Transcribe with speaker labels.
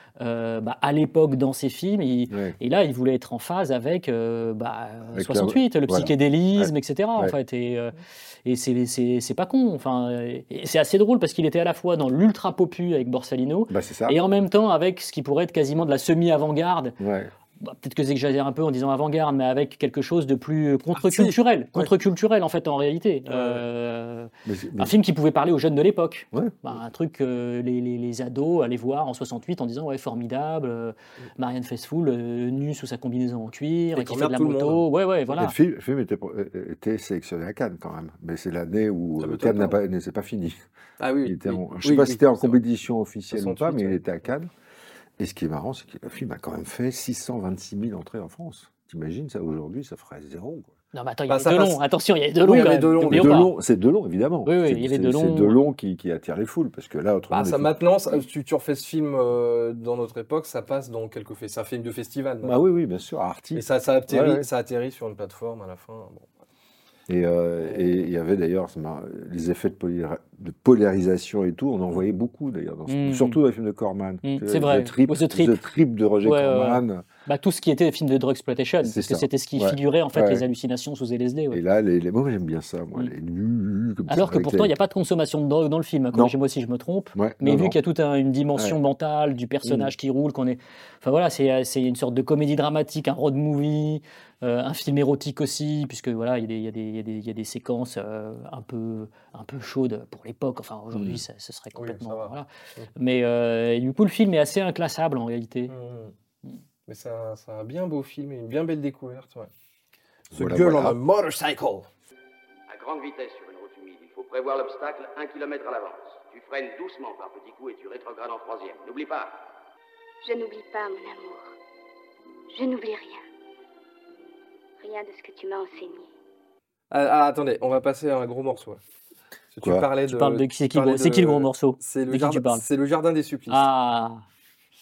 Speaker 1: euh, bah, à l'époque dans ses films. Il-
Speaker 2: Ouais.
Speaker 1: Et là, il voulait être en phase avec, euh, bah,
Speaker 2: Avec
Speaker 1: 68, le
Speaker 2: voilà.
Speaker 1: psychédélisme, etc. En
Speaker 2: Ouais.
Speaker 1: fait, et, euh, et c'est- c'est c'est pas con. Enfin, euh, et c'est assez drôle parce qu'il était à la fois dans l'ultra popu avec Borsalino
Speaker 2: Bah, c'est ça.
Speaker 1: et en même temps avec ce qui pourrait être quasiment de la semi avant-garde.
Speaker 2: Ouais.
Speaker 1: Bah, Peut-être que j'exagère un peu en disant avant-garde, mais avec quelque chose de plus contre-culturel, contre-culturel en fait en réalité. Euh,
Speaker 2: Mais c'est-
Speaker 1: un film qui pouvait parler aux jeunes de l'époque.
Speaker 2: Ouais.
Speaker 1: Bah, un truc que les, les- les ados allaient voir en 68 en disant Ouais, formidable, euh, Marianne Faithfull euh, nue sous sa combinaison en cuir,
Speaker 3: Et
Speaker 1: et qui
Speaker 3: qui
Speaker 1: fait de la
Speaker 3: emmerde tout le
Speaker 1: moto. Ouais, ouais,
Speaker 2: Et
Speaker 1: voilà.
Speaker 2: Le film, le film était, pro- euh, était sélectionné à Cannes quand même, mais c'est l'année où
Speaker 3: Ça
Speaker 2: euh,
Speaker 3: m'étonne
Speaker 2: Cannes n'a
Speaker 3: pas.
Speaker 2: pas, n'est- c'est pas fini.
Speaker 3: Ah oui,
Speaker 2: Il
Speaker 3: oui,
Speaker 2: était
Speaker 3: oui.
Speaker 2: en- je ne sais
Speaker 3: Oui,
Speaker 2: pas
Speaker 3: oui,
Speaker 2: si c'était en
Speaker 3: c'est vrai.
Speaker 2: compétition officielle ou pas,
Speaker 3: 68,
Speaker 2: mais il
Speaker 3: ouais.
Speaker 2: était à Cannes. Et ce qui est marrant, c'est que le film a quand même fait 626 000 entrées en France. T'imagines ça aujourd'hui, ça ferait zéro. Quoi.
Speaker 1: Non, mais attends, il y
Speaker 3: Bah,
Speaker 1: avait
Speaker 3: ça
Speaker 1: Delon,
Speaker 3: passe.
Speaker 1: attention, il y avait Delon.
Speaker 3: Oui, il y
Speaker 1: quand
Speaker 3: avait
Speaker 1: même,
Speaker 3: Delon, mais
Speaker 1: n'oublions pas.
Speaker 2: Delon, c'est Delon évidemment.
Speaker 1: Oui, oui,
Speaker 2: C'est-
Speaker 1: il y avait
Speaker 2: c'est-
Speaker 1: Delon.
Speaker 2: C'est Delon qui, qui attire les foules parce que là, autrement,
Speaker 3: Bah,
Speaker 2: les
Speaker 3: ça,
Speaker 2: foules-
Speaker 3: maintenant, ça- tu, tu refais ce film euh, dans notre époque, ça passe dans quelques faits. C'est un film de festival.
Speaker 2: Bah
Speaker 3: maintenant.
Speaker 2: oui, oui, bien sûr, Artie.
Speaker 3: Et ça, ça, atterrit,
Speaker 2: Ouais, ouais.
Speaker 3: ça atterrit sur une plateforme à la fin. Bon.
Speaker 2: Et euh, et il y avait d'ailleurs c'est marrant, les effets de, polyra- de polarisation et tout, on en voyait beaucoup d'ailleurs, dans ce-
Speaker 1: Mm.
Speaker 2: surtout dans les films de Corman.
Speaker 1: Mm,
Speaker 2: Tu
Speaker 1: c'est
Speaker 2: vois,
Speaker 1: vrai.
Speaker 2: The Trip,
Speaker 1: Oh, The Trip.
Speaker 2: The Trip de Roger
Speaker 1: Ouais, ouais,
Speaker 2: Corman.
Speaker 1: Bah, tout ce qui était film de drug exploitation,
Speaker 2: C'est
Speaker 1: parce que
Speaker 2: ça.
Speaker 1: c'était ce qui
Speaker 2: Ouais.
Speaker 1: figurait en fait
Speaker 2: Ouais.
Speaker 1: les hallucinations sous LSD. ouais.
Speaker 2: Et là, les, les... moi j'aime bien ça, moi,
Speaker 1: Mm.
Speaker 2: les nus, comme ça,
Speaker 1: Alors que
Speaker 2: avec
Speaker 1: pourtant, il
Speaker 2: les-
Speaker 1: n'y a pas de consommation de drogue dans le film. hein, Corrigez-moi si je me trompe.
Speaker 2: Ouais,
Speaker 1: Mais
Speaker 2: non,
Speaker 1: vu
Speaker 2: non. Mm.
Speaker 1: qu'il y a toute un- une dimension mentale du personnage qui roule, qu'on est. Enfin voilà, c'est euh, c'est une sorte de comédie dramatique, un road movie, euh, un film érotique aussi, puisque voilà, il y a des, il y a des- il y a des- il y a des séquences euh, un, peu, un peu chaudes pour les l'époque. Enfin, aujourd'hui,
Speaker 2: Mm.
Speaker 1: ça- ce serait
Speaker 3: ça
Speaker 1: complètement.
Speaker 3: va.
Speaker 1: voilà.
Speaker 3: Mm.
Speaker 1: Mais euh, du coup, le film est assez inclassable en réalité.
Speaker 3: Mm. Mais c'est un, c'est un bien beau film et une bien belle découverte. Ouais. Se
Speaker 2: Voilà,
Speaker 3: gueule
Speaker 2: voilà.
Speaker 3: en un motorcycle.
Speaker 4: À grande vitesse sur une route humide, il faut prévoir l'obstacle un kilomètre à l'avance. Tu freines doucement par petits coups et tu rétrogrades en troisième. N'oublie pas.
Speaker 5: Je n'oublie pas, mon amour. Je n'oublie rien. Rien de ce que tu m'as enseigné.
Speaker 3: Ah, ah, attendez, on va passer à un gros morceau. là. Parce que
Speaker 2: Quoi
Speaker 3: tu parlais de,
Speaker 1: Tu parles de qui c'est qui,
Speaker 3: parlais
Speaker 1: gros- c'est qui
Speaker 3: de-
Speaker 1: le gros morceau
Speaker 3: C'est
Speaker 1: De
Speaker 3: le,
Speaker 1: qui tu
Speaker 3: jardin,
Speaker 1: parles
Speaker 3: c'est le jardin des supplices.
Speaker 1: Ah